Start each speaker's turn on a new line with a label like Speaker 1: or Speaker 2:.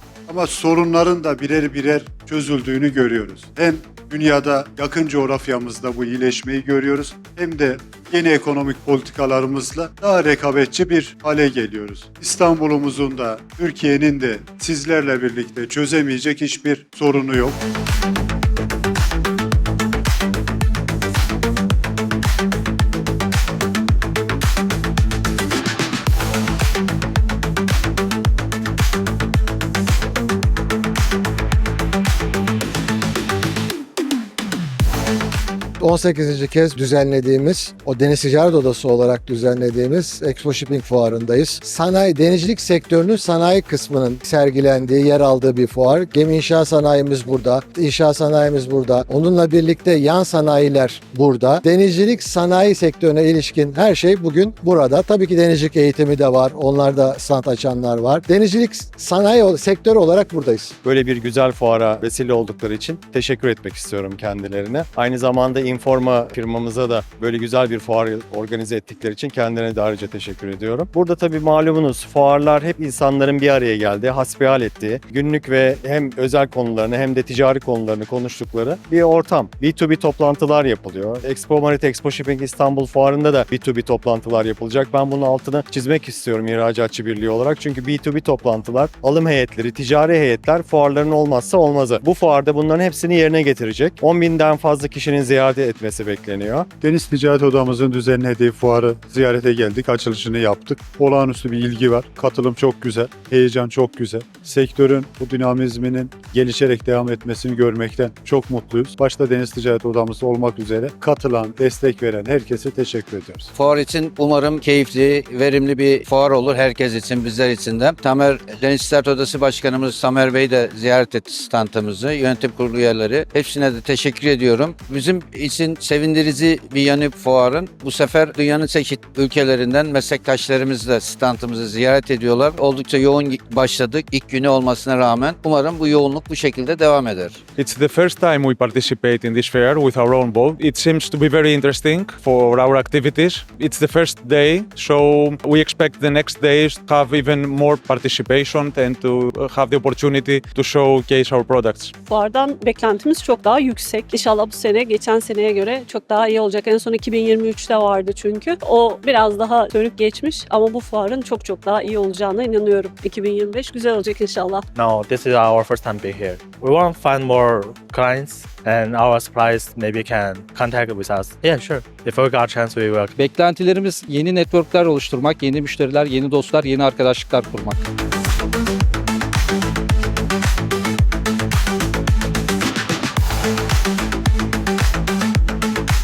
Speaker 1: Ama sorunların da birer birer çözüldüğünü görüyoruz. Hem dünyada yakın coğrafyamızda bu iyileşmeyi görüyoruz hem de yeni ekonomik politikalarımızla daha rekabetçi bir hale geliyoruz. İstanbul'umuzun da Türkiye'nin de sizlerle birlikte çözemeyecek hiçbir sorunu yok.
Speaker 2: 18. kez düzenlediğimiz, o Deniz Ticaret Odası olarak düzenlediğimiz Expo Shipping Fuarı'ndayız. Sanayi, denizcilik sektörünün sanayi kısmının sergilendiği, yer aldığı bir fuar. Gemi inşaat sanayimiz burada, inşaat sanayimiz burada. Onunla birlikte yan sanayiler burada. Denizcilik sanayi sektörüne ilişkin her şey bugün burada. Tabii ki denizcilik eğitimi de var. Onlar da stand açanlar var. Denizcilik sanayi sektörü olarak buradayız.
Speaker 3: Böyle bir güzel fuara vesile oldukları için teşekkür etmek istiyorum kendilerine. Aynı zamanda Informa firmamıza da böyle güzel bir fuar organize ettikleri için kendilerine de ayrıca teşekkür ediyorum. Burada tabii malumunuz fuarlar hep insanların bir araya geldiği, hasbihal ettiği, günlük ve hem özel konularını hem de ticari konularını konuştukları bir ortam. B2B toplantılar yapılıyor. Expo Marit Expo Shipping İstanbul Fuarı'nda da B2B toplantılar yapılacak. Ben bunun altını çizmek istiyorum İhracatçı Birliği olarak. Çünkü B2B toplantılar, alım heyetleri, ticari heyetler fuarların olmazsa olmazı. Bu fuarda bunların hepsini yerine getirecek. 10 binden fazla kişinin ziyaret etmesi bekleniyor.
Speaker 1: Deniz Ticaret Odamızın düzenlediği fuarı ziyarete geldik, açılışını yaptık. Olağanüstü bir ilgi var. Katılım çok güzel, heyecan çok güzel. Sektörün bu dinamizminin gelişerek devam etmesini görmekten çok mutluyuz. Başta Deniz Ticaret Odamız olmak üzere katılan, destek veren herkese teşekkür ediyoruz.
Speaker 4: Fuar için umarım keyifli, verimli bir fuar olur herkes için, bizler için de. Tamer Deniz Ticaret Odası Başkanımız Tamer Bey de ziyaret etti standımızı, yönetim kurulu üyeleri. Hepsine de teşekkür ediyorum. Bizim için sevindirici bir yanı fuarın. Bu sefer dünyanın çeşitli ülkelerinden meslektaşlarımız da standımızı ziyaret ediyorlar. Oldukça yoğun başladık ilk günü olmasına rağmen. Umarım bu yoğunluk bu şekilde devam eder.
Speaker 5: It's the first time we participate in this fair with our own boat. It seems to be very interesting for our activities. It's the first day, so we expect the next days to have even more participation and to have the opportunity to showcase our products.
Speaker 6: Fuardan beklentimiz çok daha yüksek. İnşallah bu sene geçen seneye göre çok daha iyi olacak. En son 2023'te vardı çünkü. O biraz daha sönük geçmiş ama bu fuarın çok çok daha iyi olacağına inanıyorum. 2025 güzel olacak inşallah.
Speaker 7: No, this is our first time being here. We want to find more clients and our suppliers maybe can contact with us. Yeah, sure. If we got a chance, we will.
Speaker 8: Beklentilerimiz yeni networkler oluşturmak, yeni müşteriler, yeni dostlar, yeni arkadaşlıklar kurmak.